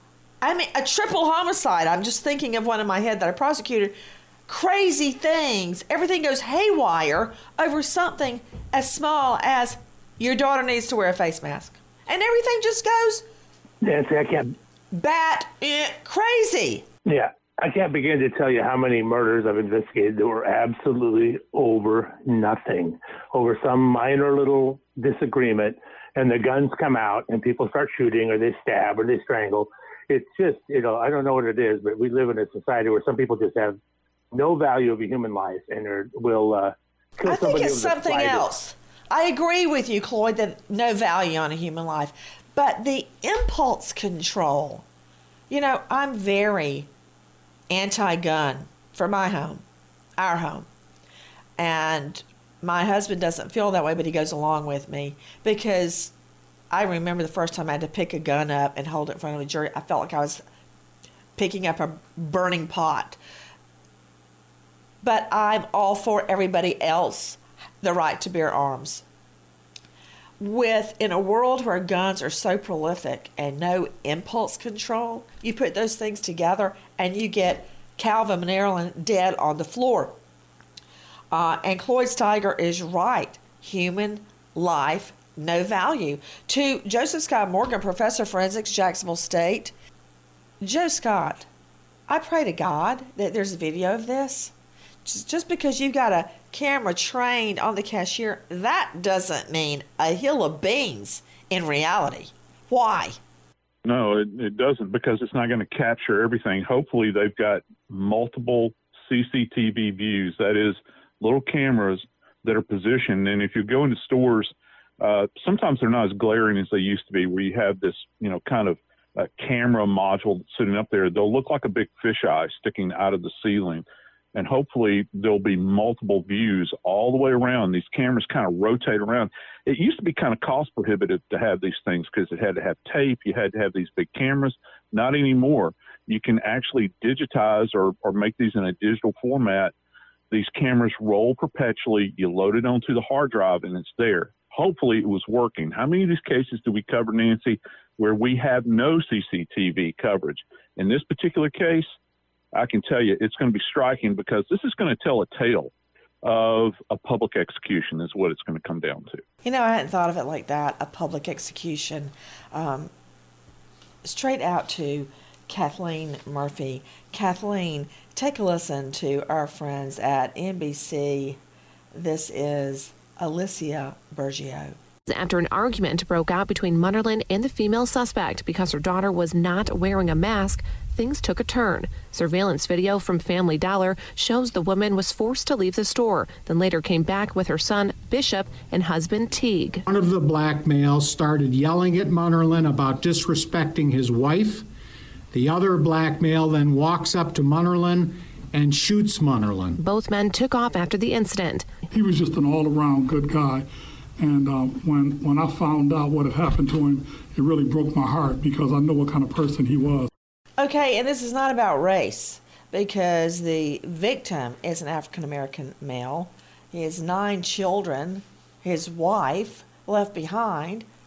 I mean, a triple homicide? I'm just thinking of one in my head that I prosecuted crazy things. Everything goes haywire over something as small as your daughter needs to wear a face mask. And everything just goes Nancy, I can't. bat eh, crazy. Yeah. I can't begin to tell you how many murders I've investigated that were absolutely over nothing, over some minor little disagreement, and the guns come out and people start shooting or they stab or they strangle. It's just, you know, I don't know what it is, but we live in a society where some people just have no value of a human life and are, will uh, kill I think somebody it's something else. I agree with you, Cloyd, that no value on a human life. But the impulse control, you know, I'm very anti gun for my home, our home. And my husband doesn't feel that way, but he goes along with me because I remember the first time I had to pick a gun up and hold it in front of a jury. I felt like I was picking up a burning pot. But I'm all for everybody else the right to bear arms. With in a world where guns are so prolific and no impulse control, you put those things together and you get Calvin Maryland dead on the floor. Uh, and Cloyd Steiger is right. Human life, no value. To Joseph Scott Morgan, professor of forensics, Jacksonville State. Joe Scott, I pray to God that there's a video of this. Just, because you've got a camera trained on the cashier, that doesn't mean a hill of beans in reality. Why? No, it, it doesn't because it's not going to capture everything. Hopefully, they've got multiple CCTV views. That is, little cameras that are positioned. And if you go into stores, uh, sometimes they're not as glaring as they used to be, where you have this, you know, kind of a camera module sitting up there. They'll look like a big fisheye sticking out of the ceiling. And hopefully there'll be multiple views all the way around. These cameras kind of rotate around. It used to be kind of cost prohibitive to have these things because it had to have tape. You had to have these big cameras. Not anymore. You can actually digitize or, or make these in a digital format. These cameras roll perpetually. You load it onto the hard drive and it's there. Hopefully it was working. How many of these cases do we cover, Nancy, where we have no CCTV coverage? In this particular case, I can tell you it's going to be striking because this is going to tell a tale of a public execution, is what it's going to come down to. You know, I hadn't thought of it like that a public execution. Um, straight out to Kathleen Murphy. Kathleen, take a listen to our friends at NBC. This is Alicia Bergio. After an argument broke out between Munderland and the female suspect because her daughter was not wearing a mask, things took a turn. Surveillance video from Family Dollar shows the woman was forced to leave the store, then later came back with her son, Bishop, and husband, Teague. One of the black males started yelling at Munnerlyn about disrespecting his wife. The other black male then walks up to Munnerlyn and shoots Munnerlyn. Both men took off after the incident. He was just an all around good guy. And uh, when, when I found out what had happened to him, it really broke my heart because I know what kind of person he was. Okay, and this is not about race because the victim is an African American male. He has nine children. His wife, left behind,